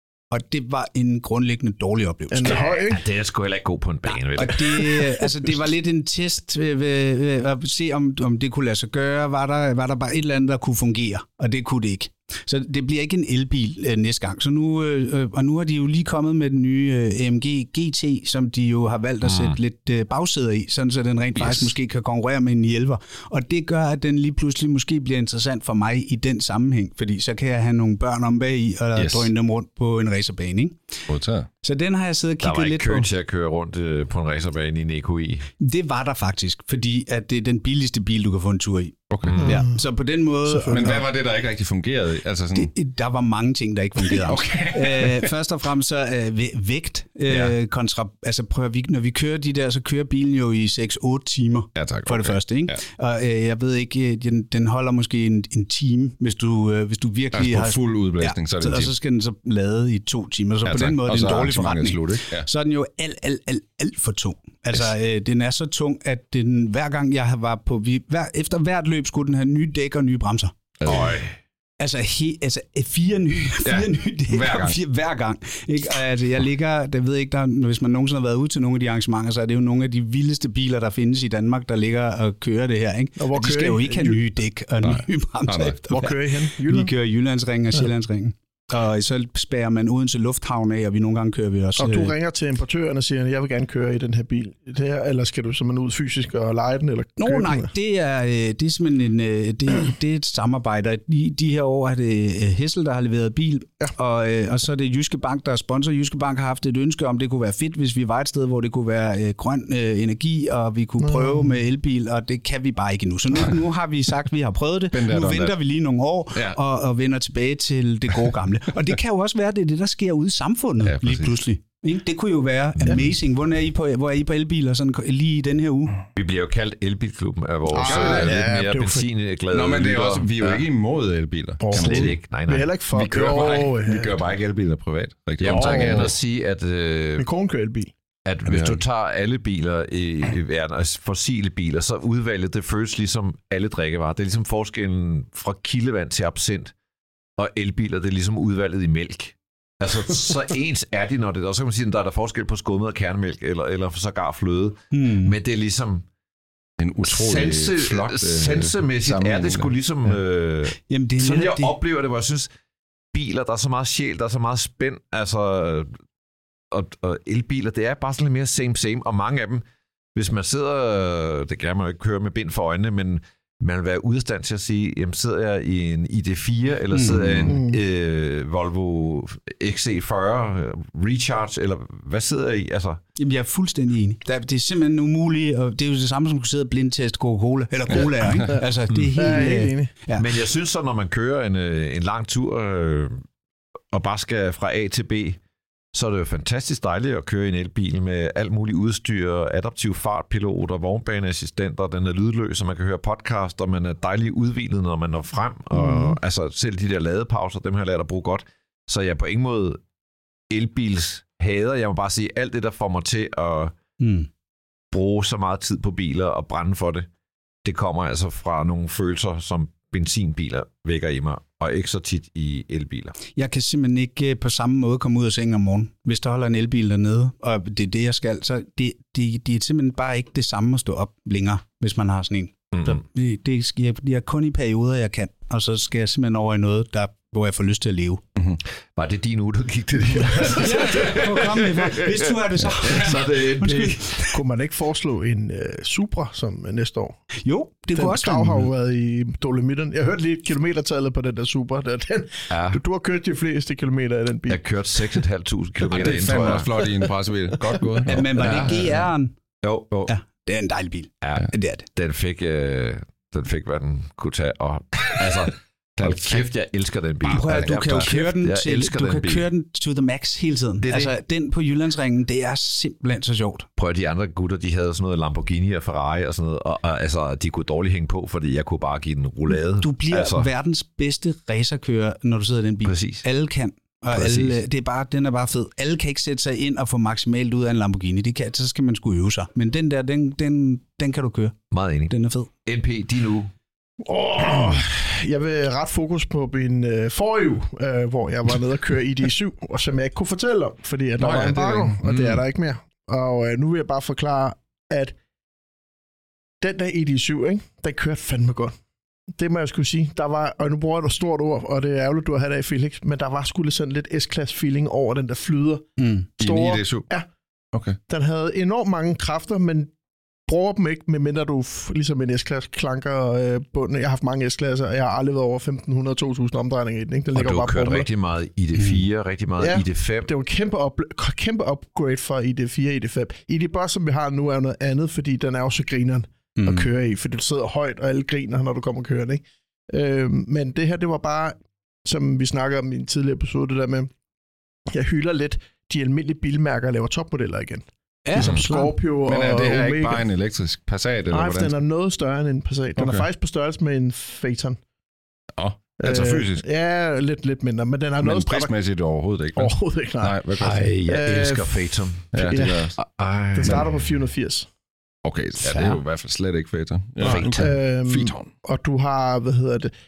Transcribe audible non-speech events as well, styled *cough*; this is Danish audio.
og det var en grundlæggende dårlig oplevelse. Den er høj, Ja, ikke? det er sgu heller ikke god på en bane, vel? Og det, øh, altså, det var lidt en test ved, ved, ved at se, om, om det kunne lade sig gøre. Var der, var der bare et eller andet, der kunne fungere? Og det kunne det ikke. Så det bliver ikke en elbil øh, næste gang. Så nu, øh, øh, og nu har de jo lige kommet med den nye øh, AMG GT, som de jo har valgt Ah. at sætte lidt øh, bagsæder i, sådan så den rent faktisk måske kan konkurrere med en 11. Og det gør, at den lige pludselig måske bliver interessant for mig i den sammenhæng, fordi så kan jeg have nogle børn om bag i og Yes. yes. drøne dem rundt på en racerbane. Ikke? Modtaget. Så den har jeg siddet og Der var kigget ikke lidt kø på. til at køre rundt øh, på en racerbane i en E. EQI. Det var der faktisk, fordi at det er den billigste bil, du kan få en tur i. Okay. Mm. Ja. Så på den måde, Men hvad var det, der ikke rigtig fungerede? Altså sådan, det, der var mange ting, der ikke fungerede. *laughs* okay. øh, først og fremmest så øh, væ- vægt øh, Ja. ja. kontra... Altså prøv at, vi- når vi kører de der, så kører bilen jo i 6-8 timer. ja, tak, For det første, ikke? Ja. Og øh, jeg ved ikke, øh, den, den holder måske en, en time, hvis du, øh, hvis du virkelig Altså på har... fuld udblæsning, så er det en Og så time. skal den så lade i to timer, så Ja, på tak. den måde Og det er så det en er dårlig arrangementet forretning. slut, ikke? Ja. så er den jo alt, alt, alt, alt for tung. Altså, øh, den er så tung, at den, hver gang jeg var på... Vi, hver, efter hvert løb skulle den have nye dæk og nye bremser. Øj. Altså, he, altså øh, fire nye, *laughs* fire Ja, ja, nye dæk hver gang. Fire, hver gang ikke? Og, altså, jeg ligger, det ved jeg ikke, der, hvis man nogensinde har været ude til nogle af de arrangementer, så er det jo nogle af de vildeste biler, der findes i Danmark, der ligger og kører det her. Ikke? Og hvor de kører skal I? jo ikke have nye dæk og nej. nye bremser. Nej, nej. efter Hvor hver- kører I hen? vi Jylland? kører Jyllandsringen og Sjællandsringen. Og så spærer man Odense Lufthavn af, og vi nogle gange kører vi også... Og du øh, ringer til importøren og siger, jeg vil gerne køre i den her bil. Det her, eller skal du simpelthen ud fysisk og lege den? Eller Nå købe den, nej, eller? det er, øh, det er simpelthen en, øh, det, det er et samarbejde. Og De, de her år er det øh, Hessel, der har leveret bil, ja. og, øh, og så er det Jyske Bank, der er sponsor. Jyske Bank har haft et ønske om, det kunne være fedt, hvis vi var et sted, hvor det kunne være øh, grøn øh, energi, og vi kunne prøve med elbil, og det kan vi bare ikke endnu. Så nu, nu har vi sagt, at vi har prøvet *laughs* det. Den der, Nu den der. venter vi lige nogle år, Ja. ja. og, og vender tilbage til det gode gamle. Og det kan jo også være, at det er det, der sker ude i samfundet Ja, ja, præcis. lige pludselig. ikke? Det kunne jo være amazing. Hvor er I på, hvor er I på elbiler sådan, lige i den her uge? Vi bliver jo kaldt elbilklubben af vores Ah, ja, ah, lidt det er mere jo for- benzinglade. Nå, men det er lyttere. også, vi er jo Ja. ikke imod elbiler. kan man Overhovedet sige. Slet ikke, nej, Vi er nej. heller ikke for... Vi kører, bare Jo, øh, ikke, vi ja. kører bare ikke elbiler privat. Rigtig. Jamen, så Åh. kan jeg ellers sige, at, øh, Min kone kører elbil. at hvis du tager alle biler i, i verden, altså fossile biler, så udvalget, det føles ligesom alle drikkevarer. Det er ligesom forskellen fra kildevand til absint, og elbiler, det er ligesom udvalget i mælk. Altså, *laughs* så ens er de, når det... Og så kan man sige, at der er der forskel på skummet og kernemælk, eller, eller sågar fløde. Hmm. Men det er ligesom... En utrolig Sanse, flot... øh, sansemæssigt er det sammenhæng sgu der. ligesom... Øh, Jamen, det er sådan netop jeg oplever det, hvor jeg synes, biler, der er så meget sjæl, der er så meget spænd, altså, og, og elbiler, det er bare sådan lidt mere same same, og mange af dem, hvis man sidder, øh, det kan man jo ikke køre med bind for øjnene, men man vil være ude af stand til at sige, jamen sidder jeg i en ID4, eller sidder jeg i Mm. en øh, Volvo XC40 øh, Recharge, eller hvad sidder jeg i? Altså, Jamen, jeg er fuldstændig enig. Der- Det er simpelthen umuligt, og det er jo det samme som at kunne sidde og blindteste Coca-Cola, eller cola, ja. ikke? Altså, det er Ja, jeg er helt... helt øh, enig. Ja. Men jeg synes så, når man kører en, øh, en lang tur øh, og bare skal fra A til B, så er det jo fantastisk dejligt at køre i en elbil med alt muligt udstyr, adaptiv fartpilot og vognbaneassistenter, den er lydløs, og man kan høre podcast, og man er dejligt udvilet, når man når frem, og mm. altså selv de der ladepauser, dem har jeg lært at bruge godt. Så jeg er på ingen måde elbils hader. Jeg må bare sige, alt det, der får mig til at Mm. bruge så meget tid på biler og brænde for det, det kommer altså fra nogle følelser, som benzinbiler vækker i mig, og ikke så tit i elbiler. Jeg kan simpelthen ikke øh, på samme måde komme ud af sengen om morgenen, hvis der holder en elbil dernede, og det er det, jeg skal. Så det, det, det er simpelthen bare ikke det samme at stå op længere, hvis man har sådan en. Mm. Så øh, det skal jeg, jeg er kun i perioder, jeg kan, og så skal jeg simpelthen over i noget, der hvor jeg får lyst til at leve. Var det din uge, du gik *laughs* til det her? Hvor kom det fra? *laughs* Hvis du er det så. så er det en Undskyld. Kunne man ikke foreslå en øh, Supra som øh, næste år? Jo, det Den kunne også være krav en har jo mulighed. været i Dolomitterne. Jeg hørte lige kilometertallet på den der Supra. Der. Den, Ja. du, du har kørt de fleste kilometer af den bil. Jeg kørte 6.500 km Og det er ind, tror fandme også jeg. flot i en pressebil. Godt gået. Ja, men var det GR'en? Jo, jo. Ja, det er en dejlig bil. Ja. Det er det. Den fik, øh, den fik, hvad den kunne tage. *laughs* Og, altså, hold kæft, jeg elsker den bil. Prøv at, du kan jo Hold køre kæft, den jeg til, elsker du den kan bil. køre den to the max hele tiden. Det er altså, den på Jyllandsringen, det er simpelthen så sjovt. Prøv at de andre gutter, de havde sådan noget Lamborghini og Ferrari og sådan noget, og, og altså, de kunne dårligt hænge på, fordi jeg kunne bare give den roulade. Du bliver altså, altså. verdens bedste racerkører, når du sidder i den bil. Præcis. Alle kan. Og Præcis. alle, det er bare, den er bare fed. Alle kan ikke sætte sig ind og få maksimalt ud af en Lamborghini. Det kan, så skal man skulle øve sig. Men den der, den, den, den kan du køre. Meget enig. Den er fed. NP, din uge. Oh, jeg vil ret fokus på min øh, forrige uge, øh, hvor jeg var nede og køre ID7, og som jeg ikke kunne fortælle om, fordi at der Nå Nå, var ja, ja, det er embargo, rigtigt. og det er Mm. der ikke mere. Og øh, nu vil jeg bare forklare, at den der ID7, ikke, den kørte fandme godt. Det må jeg skulle sige. Der var, og nu bruger jeg et stort ord, og det er ærgerligt, du har det af, Felix, men der var sgu lidt sådan lidt S-klasse feeling over den der flyder. Mm. Store. Store, I en IDSU? Ja. Okay. den havde enormt mange kræfter, men bruger dem ikke, medmindre du f- ligesom en S-klasse klanker øh, bunden. Jeg har haft mange S-klasser, og jeg har aldrig været over 1.500-2.000 omdrejninger i den. Ikke? Den Og ligger du jo har bare kørt på rigtig meget i det 4, mm. rigtig meget Ja. i det 5. Det var en kæmpe, op- kæmpe upgrade fra ID4 og ID5. ID Buzz, som vi har nu, er jo noget andet, fordi den er jo så grineren mm. at køre i, fordi du sidder højt, og alle griner, når du kommer kørende. Ikke? Øh, men det her, det var bare, som vi snakkede om i en tidligere episode, det der med, jeg hylder lidt, de almindelige bilmærker laver topmodeller igen. Ja, Ligesom Scorpio Ah, Men er og det her Omega. ikke bare en elektrisk Passat, eller Nej, for hvordan? den er noget større end en Passat. Den okay. Okay. er faktisk på størrelse med en Phaeton. Nå, altså fysisk. Øh, ja, lidt, lidt mindre, men den har Men noget større. prismæssigt overhovedet ikke. vel? Overhovedet ikke, nej. Nej, hvad gør Ej, det? jeg Øh, elsker Phaeton. Ja, det ja. er Ej, Den men- starter på 480. Okay, ja, det er jo i hvert fald slet ikke Feta. Ja. Phaeton. Øhm, Phaeton. og du har, hvad hedder det,